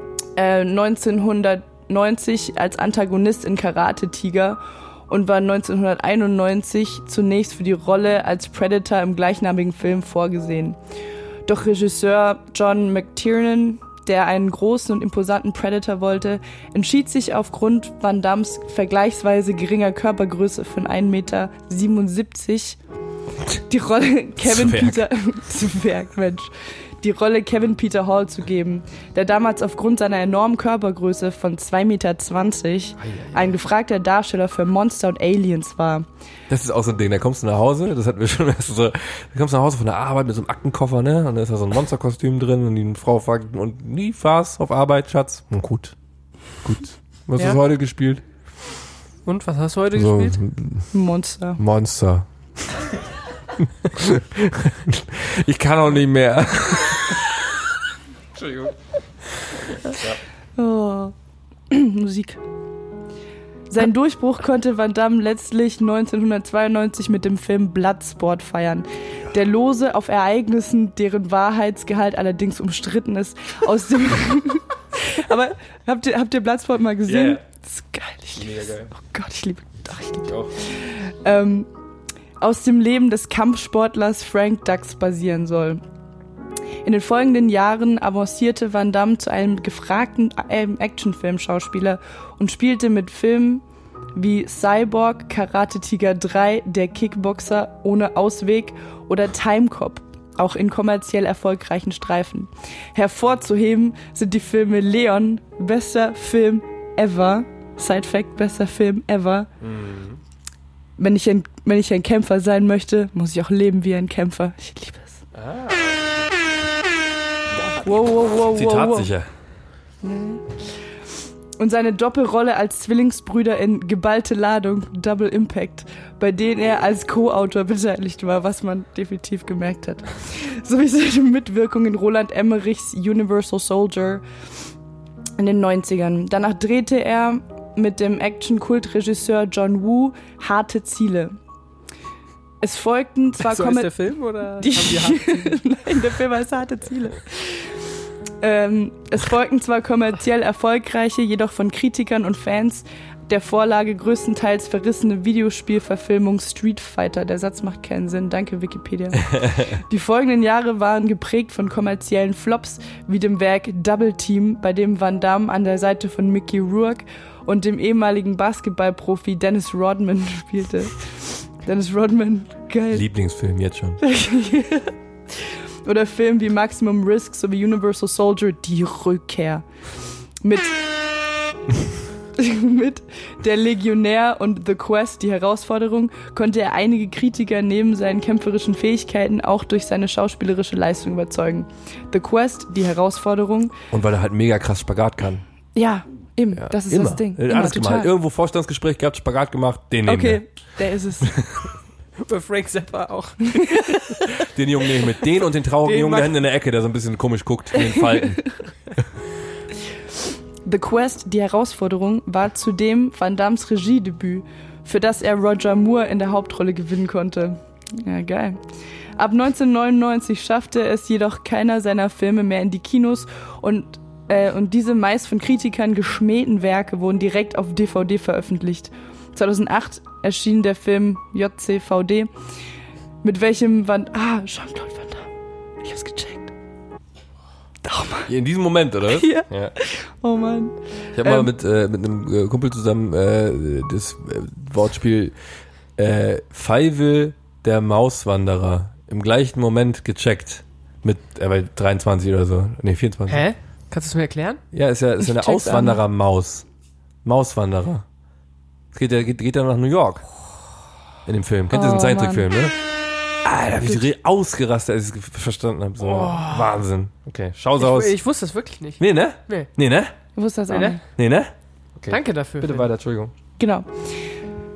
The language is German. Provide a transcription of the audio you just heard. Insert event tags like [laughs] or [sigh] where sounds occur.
äh, 1990 als Antagonist in Karate Tiger und war 1991 zunächst für die Rolle als Predator im gleichnamigen Film vorgesehen. Doch Regisseur John McTiernan, der einen großen und imposanten Predator wollte, entschied sich aufgrund Van Dams vergleichsweise geringer Körpergröße von 1,77 Meter die Rolle Kevin Zwerg. Peter [laughs] Zwerg, Mensch, die Rolle Kevin Peter Hall zu geben, der damals aufgrund seiner enormen Körpergröße von 2,20 Meter ein gefragter Darsteller für Monster und Aliens war. Das ist auch so ein Ding. Da kommst du nach Hause, das hatten wir schon. [laughs] Das ist so, da kommst du nach Hause von der Arbeit mit so einem Aktenkoffer, ne? Und da ist da so ein Monsterkostüm drin und die Frau fragt, und nie war's auf Arbeit, Schatz? Und gut. Gut. Was Ja. hast du heute gespielt? Und was hast du heute so gespielt? Monster. Monster. [laughs] ich kann auch nicht mehr. Entschuldigung. Oh. [clears throat] Musik. Sein Durchbruch konnte Van Damme letztlich 1992 mit dem Film Bloodsport feiern, der lose auf Ereignissen, deren Wahrheitsgehalt allerdings umstritten ist, [laughs] aus dem... Aber habt ihr, habt ihr Bloodsport mal gesehen? Ja, ja. Das ist geil, ich liebe Mega es. geil. Oh Gott, ich liebe... Ach, ich liebe Ich auch. ähm, aus dem Leben des Kampfsportlers Frank Dux basieren soll. In den folgenden Jahren avancierte Van Damme zu einem gefragten ähm, Actionfilm-Schauspieler und spielte mit Filmen wie Cyborg, Karate Tiger 3, Der Kickboxer ohne Ausweg oder Time Cop, auch in kommerziell erfolgreichen Streifen. Hervorzuheben sind die Filme Leon, bester Film ever, Side Fact, bester Film ever, wenn ich, ein, wenn ich ein Kämpfer sein möchte, muss ich auch leben wie ein Kämpfer. Ich liebe es. Wow, wow, wow, wow, wow. Zitatsicher. Und seine Doppelrolle als Zwillingsbrüder in Geballte Ladung, Double Impact, bei denen er als Co-Autor beteiligt war, was man definitiv gemerkt hat. Sowie seine Mitwirkung in Roland Emmerichs Universal Soldier in den 90ern. Danach drehte er mit dem Action-Kult-Regisseur John Woo Harte Ziele. Es folgten zwar So Comet- ist der Film oder? Die- haben die Hand- [laughs] Nein, der Film heißt Harte Ziele. Ähm, es folgten zwar kommerziell erfolgreiche, jedoch von Kritikern und Fans der Vorlage größtenteils verrissene Videospielverfilmung Street Fighter. Der Satz macht keinen Sinn. Danke, Wikipedia. Die folgenden Jahre waren geprägt von kommerziellen Flops, wie dem Werk Double Team, bei dem Van Damme an der Seite von Mickey Rourke und dem ehemaligen Basketballprofi Dennis Rodman [laughs] spielte. Dennis Rodman, geil. Lieblingsfilm jetzt schon. [laughs] Oder Filmen wie Maximum Risk sowie Universal Soldier Die Rückkehr. Mit, [laughs] mit Der Legionär und The Quest, die Herausforderung, konnte er einige Kritiker neben seinen kämpferischen Fähigkeiten auch durch seine schauspielerische Leistung überzeugen. The Quest, die Herausforderung. Und weil er halt mega krass Spagat kann. Ja, eben, das ist Immer. das Ding. Er hat Immer, Alles gemacht. total. Irgendwo Vorstandsgespräch gehabt, Spagat gemacht, den nehmen Okay, der ist es. Bei Frank Zappa auch. wir. Den Jungen nehmen wir mit. Den und [laughs] den traurigen Den Jungen da mach- hinten in der Ecke, der so ein bisschen komisch guckt, den Falten. The Quest, die Herausforderung, war zudem Van Dams Regiedebüt, für das er Roger Moore in der Hauptrolle gewinnen konnte. Ja, geil. Ab 1999 schaffte es jedoch keiner seiner Filme mehr in die Kinos und, äh, und diese meist von Kritikern geschmähten Werke wurden direkt auf DVD veröffentlicht. 2008 erschien der Film JCVD, Mit welchem Van... Ah, Jean-Claude Van Damme. Ich hab's gecheckt. Oh Mann. In diesem Moment, oder? was? Ja. ja. Oh Mann. Ich habe mal Ähm. mit, äh, mit einem äh, Kumpel zusammen äh, das äh, Wortspiel äh, Feivel der Mauswanderer im gleichen Moment gecheckt. Mit, er war 23 oder so. Nee, 24. Hä? Kannst du es mir erklären? Ja, ist ja ist ja Ich eine check's an. Auswanderer-Maus. Mauswanderer. Es geht ja geht, geht ja nach New York. In dem Film. Kennt ihr Oh, diesen Zeichentrickfilm, ne? Alter, hab ich re- ausgerastet, als ich es ge- verstanden habe. So, Wahnsinn. Okay, schau's aus. Ich, ich wusste es wirklich nicht. nee, ne? Nee. Nee, ne? Ich wusste das auch Nee, ne? nicht. Nee, ne? Danke dafür. Finn. weiter, Entschuldigung. Genau.